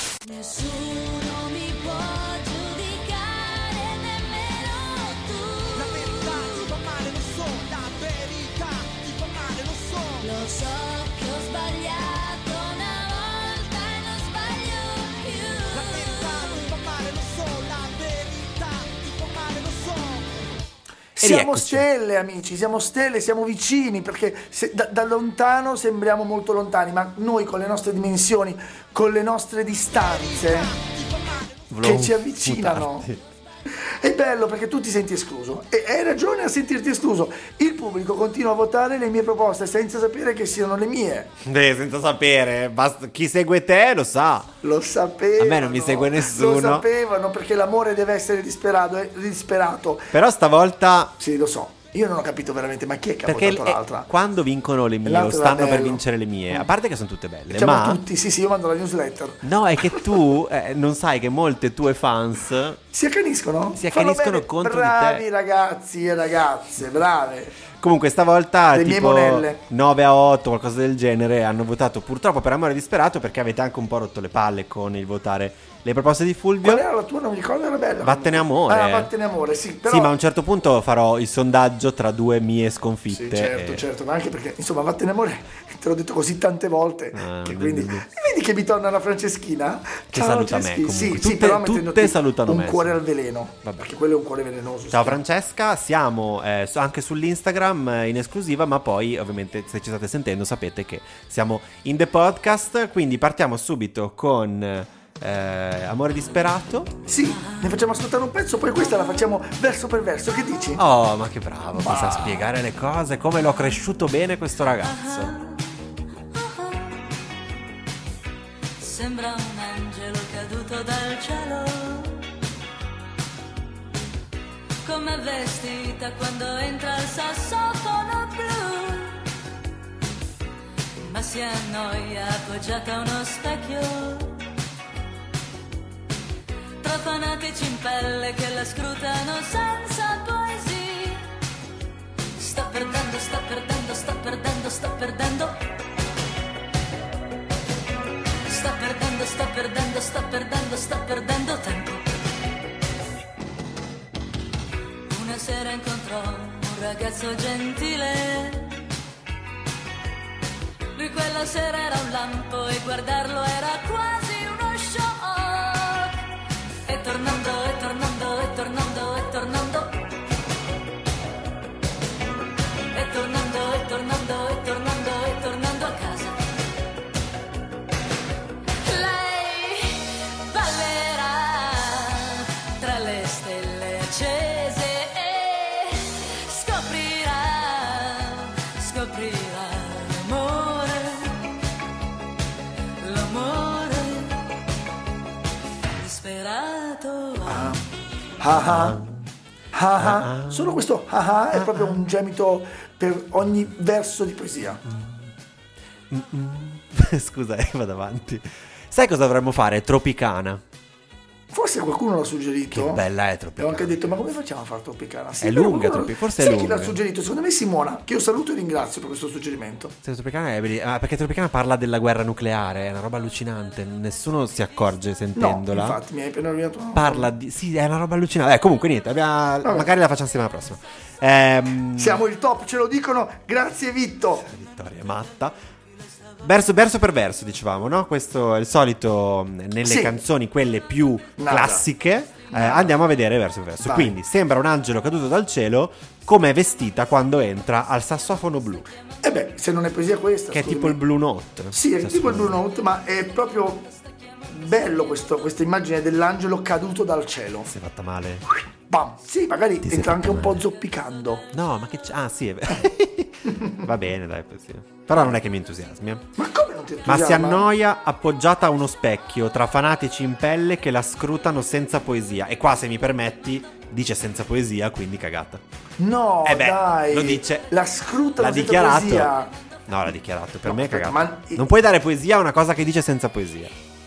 mi può giudicare, nemmeno tu. La verità ti fa male, lo so, la verità ti fa male, lo so. Lo so che ho sbagliato una volta e non sbaglio La verità ti fa più. male, lo so, la verità ti fa male, lo so. Siamo rieccoci. stelle, amici, siamo stelle, siamo vicini, perché se- da, da lontano sembriamo molto lontani, ma noi con le nostre dimensioni, con le nostre distanze, che ci avvicinano. È bello perché tu ti senti escluso e hai ragione a sentirti escluso. Il pubblico continua a votare le mie proposte senza sapere che siano le mie. Beh, senza sapere, basta- chi segue te lo sa. Lo sapevano. A me non mi segue nessuno. Lo sapevano perché l'amore deve essere disperato, eh, disperato. Però stavolta Sì, lo so. Io non ho capito veramente, ma chi è che perché ha eh, votato l'altra? quando vincono le mie o L'altra era stanno per bello. vincere le mie, a parte che sono tutte belle, Siamo ma Diciamo tutti, sì, sì, io mando la newsletter. no, è che tu eh, non sai che molte tue fans Si accaniscono? Si Fanno accaniscono bene. contro di Bravi te. ragazzi e ragazze, brave. Comunque stavolta Le mie tipo monelle. 9 a 8 qualcosa del genere hanno votato purtroppo per amore disperato perché avete anche un po' rotto le palle con il votare le proposte di Fulvio. Qual era la tua? Non mi ricordo, era bella. Vattene amore. Ah, vattene amore, sì. Però... Sì, ma a un certo punto farò il sondaggio tra due mie sconfitte. eh, Sì, certo, e- certo, ma anche perché, insomma, vattene amore, te l'ho detto così tante volte, Ah, che beh, quindi... beh, beh. E Vedi che mi torna la Franceschina? Che Ciao, saluta me, Franceschina. Sì, comunque. sì, Tutte- però tutte mettendoti salutano Un me, cuore sì. al veleno, Vabbè. perché quello è un cuore velenoso. Ciao sì. Francesca, siamo eh, su- anche sull'Instagram eh, in esclusiva, ma poi ovviamente se ci state sentendo sapete che siamo in the podcast, quindi partiamo subito con eh, Amore disperato. Sì, ne facciamo ascoltare un pezzo, poi questa la facciamo verso per verso, che dici? Oh, ma che bravo, che sa spiegare le cose, come l'ho cresciuto bene questo ragazzo. Ah, ah, ah. Sembra un angelo caduto dal cielo. Come è vestita quando entra il sassofono blu. Ma si annoia appoggiata a uno specchio. Tra fanatici in pelle che la scrutano senza poesie. Sta perdendo, sta perdendo, sta perdendo, sta perdendo. Sta perdendo, sta perdendo, sta perdendo, sta perdendo tempo. Una sera incontrò un ragazzo gentile. Lui quella sera era un lampo e guardarlo era quasi uno shock. E tornando, e tornando, e tornando, e tornando. E tornando, e tornando, e tornando, e tornando a casa. Lei ballerà tra le stelle accese e scoprirà, scoprirà l'amore, l'amore disperato. Ah ah. Ah ah. Solo questo ah ah è proprio un gemito per ogni verso di poesia. Mm. Scusa, eh, vado avanti. Sai cosa dovremmo fare? Tropicana. Forse qualcuno l'ha suggerito. Che bella è Tropicana. E ho anche detto, ma come facciamo a fare Tropicana? Sì, È però lunga, qualcuno- Tropi- forse è sai lunga. chi l'ha suggerito? Secondo me Simona, che io saluto e ringrazio per questo suggerimento. Sì, Tropicana è bellissima. Ah, perché Tropicana parla della guerra nucleare, è una roba allucinante, nessuno si accorge No, sentendola. infatti mi hai appena rovinato. Parla di... Sì, è una roba allucinante. Eh, comunque niente, abbiamo- Vabbè. magari la facciamo settimana prossima. Ehm, Siamo il top, ce lo dicono. Grazie Vitto. Vittoria matta. Verso, verso per verso, dicevamo, no? Questo è il solito mh, nelle Sì. canzoni, quelle più Nada. classiche. eh, andiamo a vedere verso per verso. Vai. Quindi sembra un angelo caduto dal cielo, come è vestita quando entra al sassofono blu, E beh, se non è poesia questa. che è scusami. tipo il Blue Note. Sì, è tipo Sassofono il Blue Note, ma è proprio bello questo- questa immagine dell'angelo caduto dal cielo. Si è fatta male. Bam. Sì, magari sei entra anche fatto un po' male. zoppicando. No, ma che c'è? Ah, sì, è vero. Va bene, dai, sì. Però non è che mi entusiasmi. eh. Ma come non ti Ma si entusiasma? annoia appoggiata a uno specchio tra fanatici in pelle che la scrutano senza poesia. E qua, se mi permetti, dice senza poesia, quindi cagata. No, eh beh, dai. lo dice. La scruta L'ha senza dichiarato. poesia. No, l'ha dichiarato. Per No, me è aspetta, cagata. ma- Non puoi dare poesia a una cosa che dice senza poesia.